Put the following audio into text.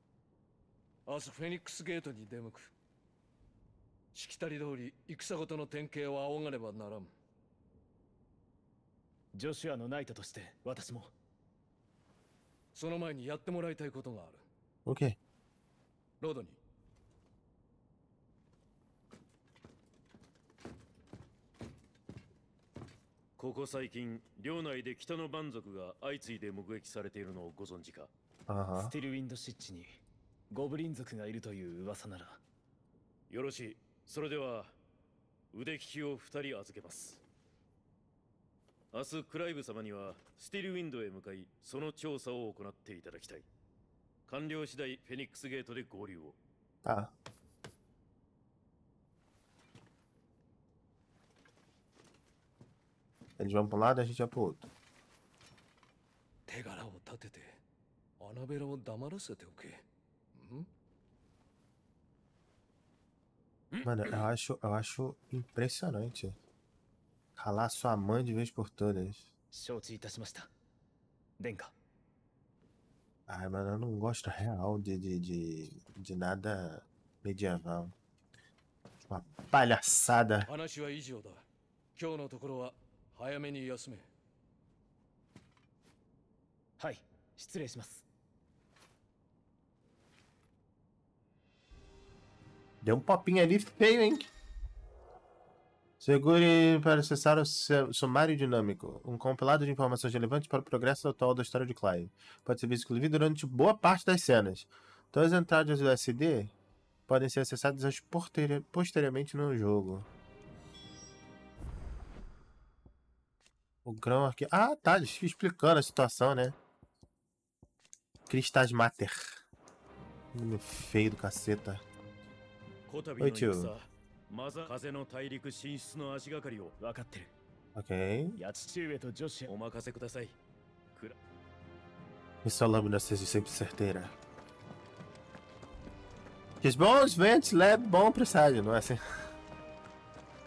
明日フェニックスゲートに出向くしきたり通り戦ごとの典型を仰がねばならんジョシュアのナイトとして私もその前にやってもらいたいことがある O quê? ロードに。ここ最近領内で北の蛮族が相次いで目撃されているのをご存知か？スティルウィンドシッチにゴブリン族がいるという噂なら。よろしい。それでは腕利きを二人預けます。明日クライブ様にはスティルウィンドへ向かいその調査を行っていただきたい完了次第フェニックスゲートで合流を。Tá. Eles vão para um lado e a gente vai para o outro. 手柄を立てて、穴べらを黙らせておけ。Mano, eu acho, eu acho impressionante. Calar sua mãe de vez por todas. 承知いたしました。殿下。ah, mas eu não gosto real de, de, de, de nada medieval. Uma palhaçada. Deu um popinho ali feio, hein? Segure para acessar o sumário dinâmico, um compilado de informações relevantes para o progresso atual da história de Clive. Pode ser visto, inclusive, durante boa parte das cenas. Todas as entradas do SD podem ser acessadas posteriormente no jogo. O grão aqui. Ah, tá. Explicando a situação, né? Cristais Mater. Meu feio do caceta. Oi, tio. マザ風の大陸進出の足がかりを分かってる。Ok. や父上と女子お任せください。くら。Essa é lâmina seja sempre certeira. Que os bons ventos levam bom presságio, não é assim?